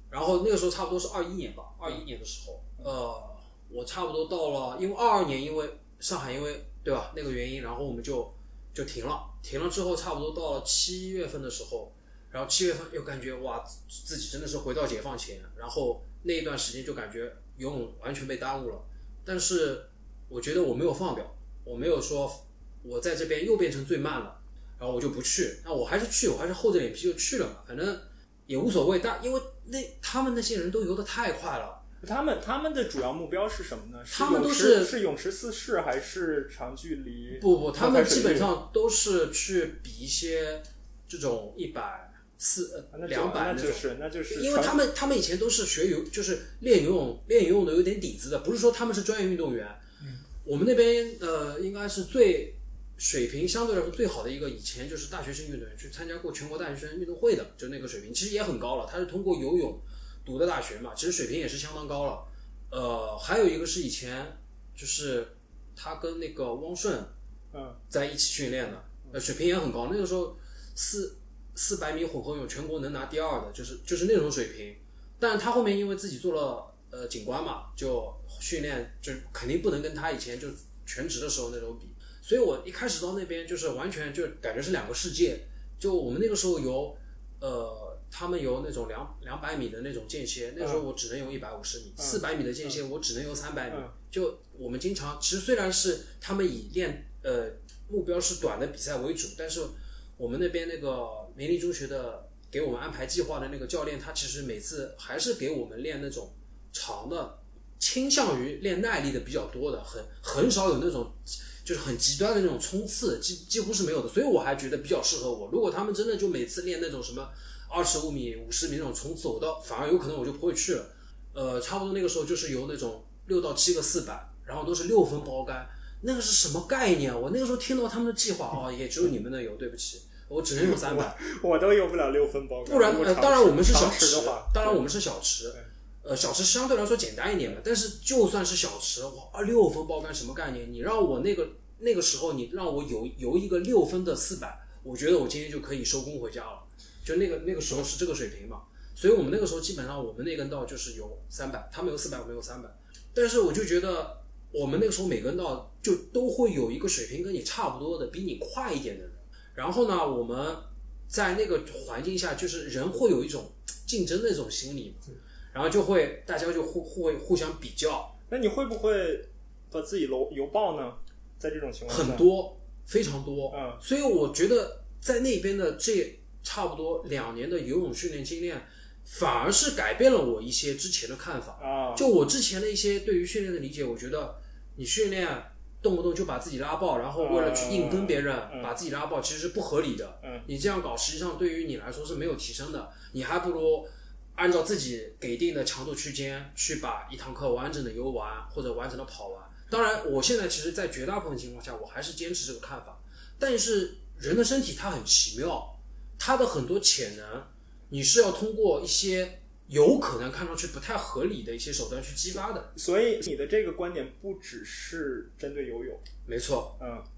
然后那个时候差不多是二一年吧，二一年的时候，嗯呃，我差不多到了，因为二二年因为上海因为对吧那个原因，然后我们就就停了，停了之后差不多到了七月份的时候，然后七月份又感觉哇自自己真的是回到解放前，然后那一段时间就感觉游泳完全被耽误了，但是我觉得我没有放掉，我没有说我在这边又变成最慢了，然后我就不去，那我还是去，我还是厚着脸皮就去了嘛，反正也无所谓。但因为那他们那些人都游得太快了，他们他们的主要目标是什么呢？是他们都泳是池是泳池四式还是长距离？不不，他们水基域本上都是去比一些这种一百四啊那就两百那那就种。是那就是因为他长们他们以前都是学游，就是练游泳，练游泳的有点底子的，不是说他们是专业运动员。嗯我们那边呃，应该是最水平相对来说最好的一个，以前就是大学生运动员去参加过全国大学生运动会的，就那个水平其实也很高了。他是通过游泳读的大学嘛，其实水平也是相当高了。呃，还有一个是以前就是他跟那个汪顺嗯在一起训练的，呃，水平也很高。那个时候四四百米混合泳全国能拿第二的，就是就是那种水平。但是他后面因为自己做了呃警官嘛，就训练就是肯定不能跟他以前就全职的时候那种比。所以我一开始到那边就是完全就感觉是两个世界。就我们那个时候游，呃，他们游那种两两百米的那种间歇，那时候我只能游一百五十米，嗯四百米的间歇我只能游三百米嗯。就我们经常，其实虽然是他们以练呃目标是短的比赛为主，但是我们那边那个梅林中学的给我们安排计划的那个教练，他其实每次还是给我们练那种长的，倾向于练耐力的比较多的，很很少有那种就是很极端的那种冲刺，几几乎是没有的。所以我还觉得比较适合我。如果他们真的就每次练那种什么二十五米、五十米那种冲刺，我倒反而有可能我就不会去了。呃，差不多那个时候就是有那种六到七个四百，然后都是六分包干，那个是什么概念？我那个时候听到他们的计划哦，也只有你们的有，对不起，我只能用三百，我都用不了六分包干。不然如果呃，常当然我们是常小吃吃的话，，嗯当然我们是小吃对，呃，小吃相对来说简单一点嘛，但是就算是小吃，哇，二六分包干什么概念？你让我那个那个时候你让我有有一个六分的四百，我觉得我今天就可以收工回家了，就那个那个时候是这个水平嘛，所以我们那个时候基本上我们那根道就是有三百，他们有四百，我们有三百，但是我就觉得我们那个时候每根道就都会有一个水平跟你差不多的，比你快一点的人。然后呢，我们在那个环境下，就是人会有一种竞争的一种心理嗯嘛，然后就会大家就互互会互相比较，那你会不会把自己楼油爆呢？在这种情况下，很多非常多。嗯所以我觉得在那边的这差不多两年的游泳训练经验，反而是改变了我一些之前的看法。啊，就我之前的一些对于训练的理解，我觉得你训练动不动就把自己拉爆，然后为了去硬跟别人嗯把自己拉爆，其实是不合理的。嗯你这样搞，实际上对于你来说是没有提升的，你还不如按照自己给定的强度区间去把一堂课完整的游完或者完整的跑完。当然，我现在其实，在绝大部分情况下，我还是坚持这个看法。但是人的身体它很奇妙，它的很多潜能，你是要通过一些有可能看上去不太合理的一些手段去激发的。所以你的这个观点不只是针对游泳，没错，嗯